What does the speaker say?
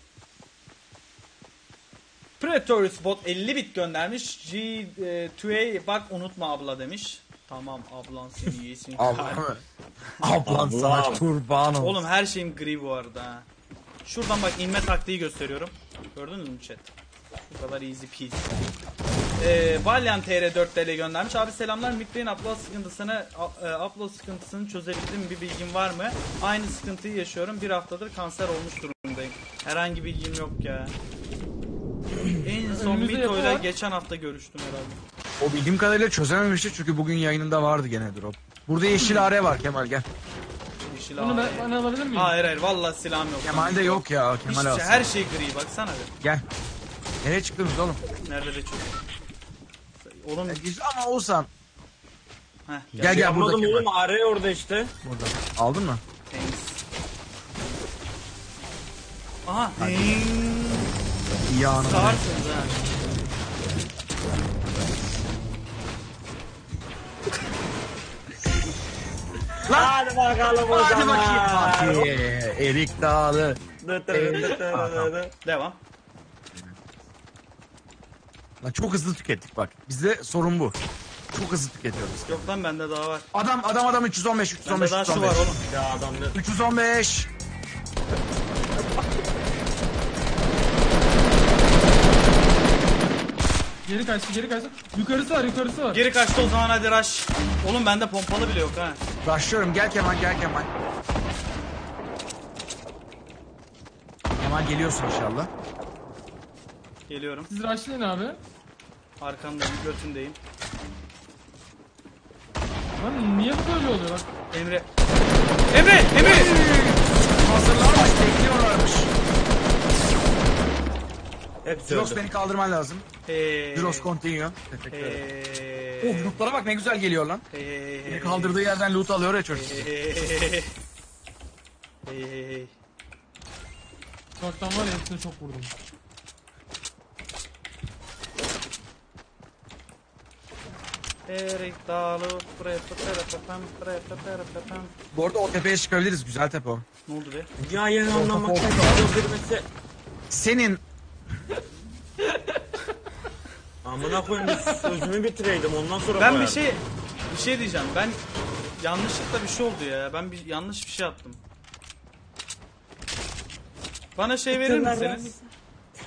Pretorius bot 50 bit göndermiş. G e, 2A bak unutma abla demiş. Tamam ablan seni iyisin. Ablam. Ablan sana kurban olsun. Oğlum her şeyim gri bu arada ha. Şuradan bak inme taktiği gösteriyorum. Gördünüz mü chat? Bu kadar easy peasy. Ee, Valiant TR 4 TL göndermiş. Abi selamlar. Midway'in upload sıkıntısını a- e, upload sıkıntısını çözebildim bir bilgin var mı? Aynı sıkıntıyı yaşıyorum. Bir haftadır kanser olmuş durumdayım. Herhangi bilgim yok ya. En son Önümüzde Mito ile yapı var. geçen hafta görüştüm herhalde. O bildiğim kadarıyla çözememişti çünkü bugün yayınında vardı gene drop. Burada yeşil are var Kemal gel. Yeşil Onu ben, ben alabilir miyim? Hayır hayır vallahi silahım yok. Kemal'de yok ya Hiçbir Kemal şey, alsın. her şey gri baksana bir. Gel. Nereye çıktınız oğlum? Nerede de çok. Oğlum Ama Oğuzhan. Heh, Gel gel burada Yapmadım Kemal. oğlum araya orada işte. Burada. Aldın mı? Thanks. Aha. İyi anı. Sağırsınız ha. Hadi bakalım o Hadi zaman. bakayım. Erik Dağlı. Dı dı dı dı dı dı. Devam. Lan çok hızlı tükettik bak. Bizde sorun bu. Çok hızlı tüketiyoruz. Yok lan bende daha var. Adam adam adam 315 Bende 315 daha şu 315. var oğlum. Ya adam ne? 315. Geri kaçtı geri kaçtı. Yukarısı var yukarısı var. Geri kaçtı o zaman hadi rush. Oğlum bende pompalı bile yok ha. Başlıyorum. Gel Kemal gel Kemal. Kemal geliyorsun inşallah. Geliyorum. Siz rushlayın abi. Arkandayım, götündeyim. Lan niye bu böyle oluyor bak. Emre. Emre! Emre! Hazırlanmış bekliyorlarmış. Hepsi Dross öldü. beni kaldırman lazım. Hey. Dross continue. Teşekkür ederim. Hey. Oh lootlara bak ne güzel geliyor lan. Hey, Beni kaldırdığı yerden loot alıyor ya çocuk. Hey, hey, hey. Uzaktan var ya hepsine çok vurdum. Erik Dalı. pre- pre- pre- pem, pre- pre- pre- pem. Bu arada o tepeye çıkabiliriz. Güzel tepe o. Ne oldu be? Ya yeni anlamak öldürmesi. Senin Amına koyayım sözümü bitireydim ondan sonra Ben bir koyardım. şey bir şey diyeceğim. Ben yanlışlıkla bir şey oldu ya. Ben bir yanlış bir şey yaptım. Bana şey verir misiniz?